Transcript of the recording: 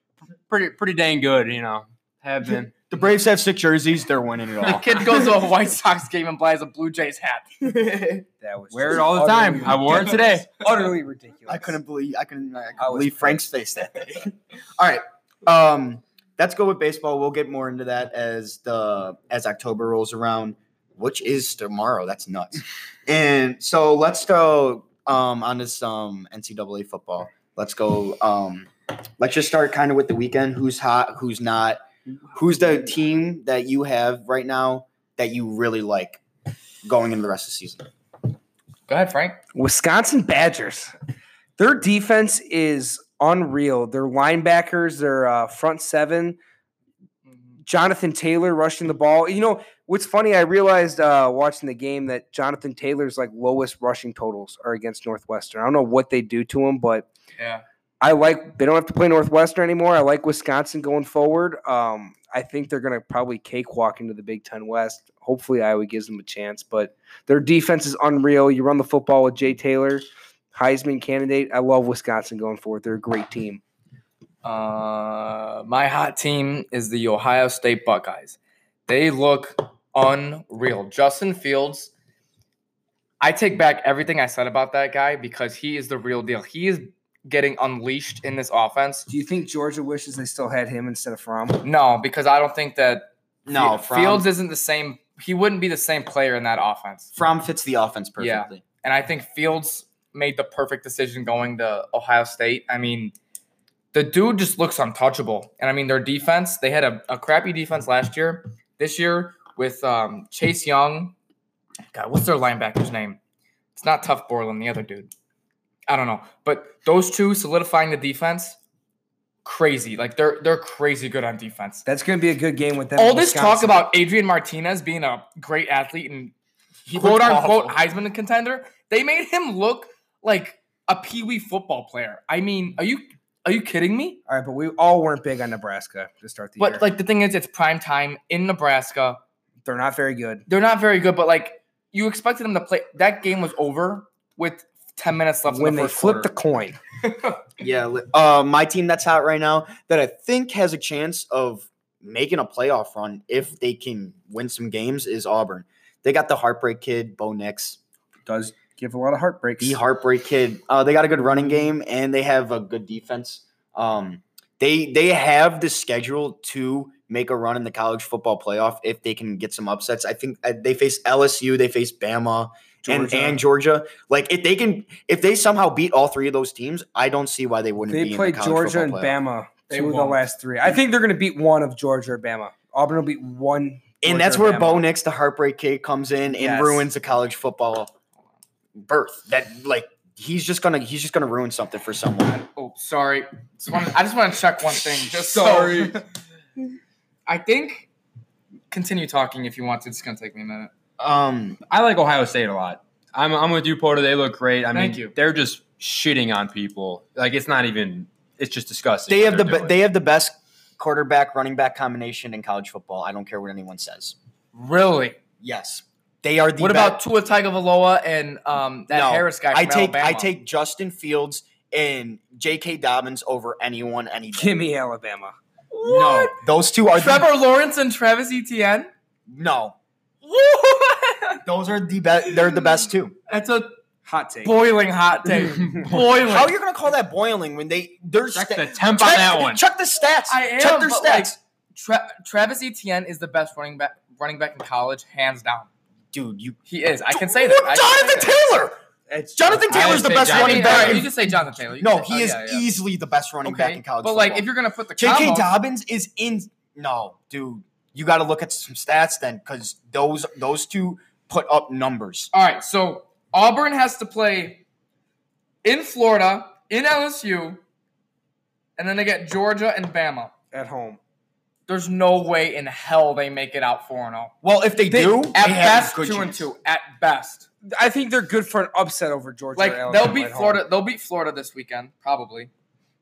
pretty pretty dang good. You know, have been. The Braves have six jerseys. They're winning it the kid goes to a White Sox game and buys a Blue Jays hat. That was Wear it just all the time. utterly I wore it today. ridiculous. Utterly ridiculous. I couldn't believe. I couldn't. I couldn't I was believe Frank's face that day. All right. Um, let's go with baseball. We'll get more into that as the as October rolls around, which is tomorrow. That's nuts. and so let's go um, on this um, NCAA football. Let's go. Um, let's just start kind of with the weekend. Who's hot? Who's not? Who's the team that you have right now that you really like going into the rest of the season? Go ahead, Frank. Wisconsin Badgers. Their defense is unreal. Their linebackers, their uh, front seven, Jonathan Taylor rushing the ball. You know what's funny? I realized uh, watching the game that Jonathan Taylor's like lowest rushing totals are against Northwestern. I don't know what they do to him, but Yeah. I like they don't have to play Northwestern anymore. I like Wisconsin going forward. Um, I think they're going to probably cakewalk into the Big Ten West. Hopefully, Iowa gives them a chance, but their defense is unreal. You run the football with Jay Taylor, Heisman candidate. I love Wisconsin going forward. They're a great team. Uh, my hot team is the Ohio State Buckeyes. They look unreal. Justin Fields. I take back everything I said about that guy because he is the real deal. He is getting unleashed in this offense. Do you think Georgia wishes they still had him instead of Fromm? No, because I don't think that No, Fe- Fromm, Fields isn't the same. He wouldn't be the same player in that offense. Fromm fits the offense Yeah. perfectly. And I think Fields made the perfect decision going to Ohio State. I mean, the dude just looks untouchable. And I mean, their defense, they had a, a crappy defense last year. This year with um, Chase Young. God, what's their linebacker's name? It's not Tough Borland, the other dude. I don't know. But those two solidifying the defense, crazy. Like they're they're crazy good on defense. That's going to be a good game with them. All and this talk Wisconsin. about Adrian Martinez being a great athlete and He quote looked unquote awful. Heisman contender, they made him look like a pee wee football player. I mean, are you are you kidding me? All right, but we all weren't big on Nebraska to start the year. But like the thing is, it's prime time in Nebraska. they're not very good. They're not very good, but like you expected them to play. That game was over with ten minutes left. When in the they first flip the quarter. coin, Yeah, li- uh, my team that's hot right now that I think has a chance of making a playoff run if they can win some games is Auburn. They got the heartbreak kid, Bo Nix, does give a lot of heartbreaks. the heartbreak kid. Uh, they got a good running game and they have a good defense. Um, they they have the schedule to make a run in the college football playoff if they can get some upsets. I think uh, they face LSU, they face Bama, and Georgia. and Georgia. Like if they can, if they somehow beat all three of those teams, I don't see why they wouldn't. be They in play the college Georgia and football playoff. Bama. They two of the won't. last three. I think they're going to beat one of Georgia or Bama. Auburn will beat one. Georgia and that's or where Bama. Bo Nix, the heartbreak kid, comes in and Yes. ruins the college football birth. That like he's just gonna he's just gonna ruin something for someone. Oh, sorry. Just wanna- I just want to check one thing. Just so- Sorry. I think. Continue talking if you want to. It's gonna take me a minute. Um, I like Ohio State a lot. I'm, I'm with you, Porter. They look great. I Thank mean, you. they're just shitting on people. Like it's not even. It's just disgusting. they what have the they're be- doing. they have the best quarterback running back combination in college football. I don't care what anyone says. Really? Yes, they are the. what be- about Tua Tagovailoa and um, that No, Harris guy? From I take Alabama? I take Justin Fields and J.K. Dobbins over anyone any day. Give me Alabama. what? Those two are Trevor Lawrence and Travis Etienne. the, no. What? Those are the best. They're the best two. That's a Hot take. boiling hot take. boiling. How are you going to call that boiling when they there's Check the temp on that one. Check the stats. I am, check their but, stats. like, Tra- Travis Etienne is the best running back running back in college, hands down. Dude, you He is. I can say that. I can say Jonathan that. Taylor. It's Jonathan Taylor's would the say best Jonathan running Taylor. back. Alright, in- You just say Jonathan Taylor. You no, can say- he oh, is yeah, yeah. easily the best running back in college. But like, football. if you're gonna put the J.K. combos- Dobbins is in. No, dude, you got to look at some stats then, because those those two put up numbers. all right. So Auburn has to play in Florida, in LSU, and then they get Georgia and Bama. at home. There's no way in hell they make it out four and zero. Well, if they, do, at they have best good two and chance. two. At best, I think they're good for an upset over Georgia. or like Alabama they'll at beat home. Florida. They'll beat Florida this weekend probably.